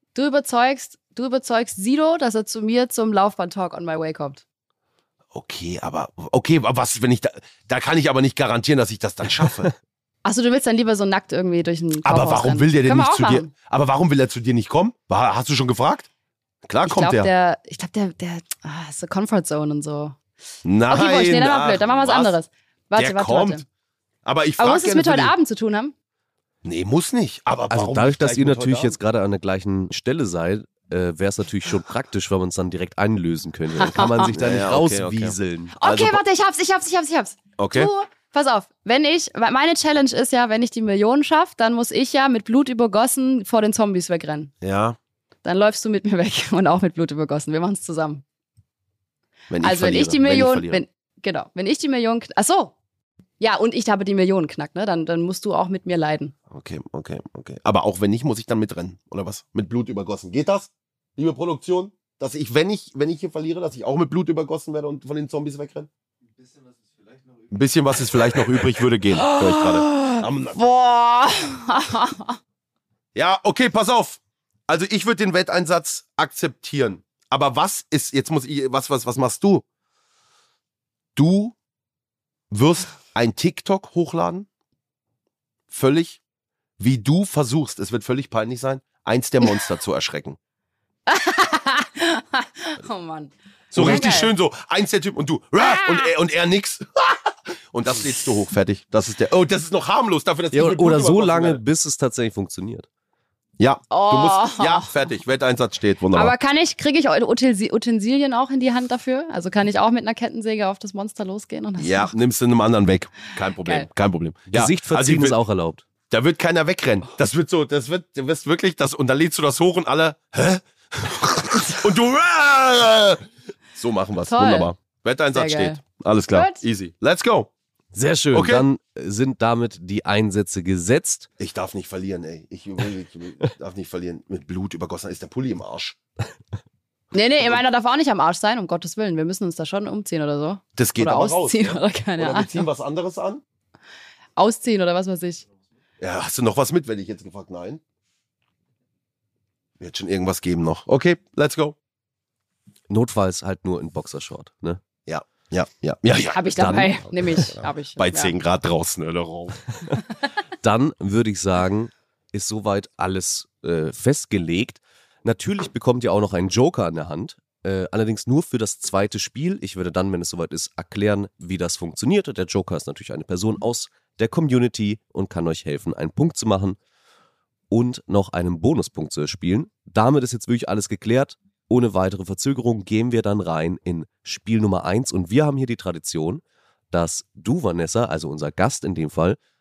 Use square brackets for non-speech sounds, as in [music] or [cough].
Du überzeugst, du überzeugst Sido, dass er zu mir zum Laufbahn-Talk on my way kommt. Okay, aber okay, aber was, wenn ich da, da kann ich aber nicht garantieren, dass ich das dann [laughs] schaffe. Achso, du willst dann lieber so nackt irgendwie durch den aber Kaufhaus warum rennen. will der denn Können wir nicht auch zu dir? machen. Aber warum will er zu dir nicht kommen? War, hast du schon gefragt? Klar Ich kommt glaube, er. der, ich glaube, der, der, ah, ist so Comfort Zone und so. Nein. Okay, Bosch, nee, dann war blöd, dann machen wir was ach, anderes. Warte, der warte, kommt. warte. Aber ich Aber frage muss es mit heute Abend zu tun haben? Nee, muss nicht. Aber Also warum dadurch, nicht dass gleich ihr mit natürlich heute jetzt gerade an der gleichen Stelle seid, äh, wäre es [laughs] natürlich schon praktisch, wenn man es dann direkt einlösen könnte. Dann kann man sich da Ja, nicht ja, okay, okay. rauswieseln. Okay, Also- warte, ich hab's, ich hab's, ich hab's, ich hab's. Abend? Okay. Du, pass auf, wenn ich, weil meine Challenge ist ja, wenn ich die Millionen schaffe, dann muss ich ja mit Blut übergossen vor den Zombies wegrennen. Ja. Dann läufst du mit mir weg [laughs] und auch mit Blut übergossen. Wir machen's zusammen. Wenn ich also wenn ich verliere, die Million, verliere. wenn, genau, wenn ich die Million, kn- ach so, ja und ich habe die Millionen knackt, ne? Dann, dann musst du auch mit mir leiden. Okay, okay, okay. Aber auch wenn nicht, muss ich dann mitrennen, oder was? Mit Blut übergossen. Geht das, liebe Produktion? Dass ich, wenn ich, wenn ich hier verliere, dass ich auch mit Blut übergossen werde und von den Zombies wegrenne? Ein bisschen was ist vielleicht noch übrig, würde gehen. Hör ich [laughs] gerade. Am- Boah, Ja, okay, pass auf. Also ich würde den Wetteinsatz akzeptieren. Aber was ist, jetzt muss ich, was, was, was machst du? Du wirst ein TikTok hochladen. Völlig. Wie du versuchst, es wird völlig peinlich sein, eins der Monster zu erschrecken. oh Mann. So Ja, richtig geil. Ah! schön, so eins der Typ und du. rah, Und er, und er nix. [laughs] Und das lädst du hoch, fertig. Das ist der. Oh, das ist noch harmlos dafür, dass die Ja, oder, Kultur oder so überwachsen lange, werden. bis es tatsächlich funktioniert. Ja, du Oh. musst. Ja, fertig. Wetteinsatz steht, wunderbar. Aber kann ich, kriege ich Utensi- Utensilien auch in die Hand dafür? Also kann ich auch mit einer Kettensäge auf das Monster losgehen? Und das ja, nimmst du einem anderen weg. Kein Problem, Geil. kein Problem. Ja, Gesicht verziehen also ich ist will- auch erlaubt. Da wird keiner wegrennen. Das wird so, das wird, du wirst wirklich das und dann lädst du das hoch und alle, hä? [laughs] und du [laughs] äh, so machen wir's. Toll. Wunderbar. Wetteinsatz Sehr geil. steht. Alles klar. Gut. Easy. Let's go. Sehr schön. Okay. Dann sind damit die Einsätze gesetzt. Ich darf nicht verlieren, ey. Ich, darf nicht verlieren. Mit Blut übergossen ist der Pulli im Arsch. Nee, nee, meiner darf auch nicht am Arsch sein, um Gottes Willen. Wir müssen uns da schon umziehen oder so. Das geht oder aber raus. ausziehen [laughs] ne? oder keine Oder wir ziehen Ahnung. was anderes an. Ausziehen oder was weiß ich. Ja, hast du noch was mit, wenn ich jetzt gefragt? Nein. Wird schon irgendwas geben noch. Okay, let's go. Notfalls halt nur in Boxershort. Ne? Ja, ja, ja, ja. Hab ich Dann- dabei, nehme ich. Hab ich. Bei ja. 10 Grad draußen oder raum. Dann würde ich sagen, ist soweit alles äh, festgelegt. Natürlich bekommt ihr auch noch einen Joker an der Hand. Äh, allerdings nur für das zweite Spiel. Ich werde dann, wenn es soweit ist, erklären, wie das funktioniert. Der Joker ist natürlich eine Person aus der Community und kann euch helfen, einen Punkt zu machen und noch einen Bonuspunkt zu erspielen. Damit ist jetzt wirklich alles geklärt. Ohne weitere Verzögerung gehen wir dann rein in Spiel Nummer 1. Und wir haben hier die Tradition, dass du, Vanessa, also unser Gast in dem Fall,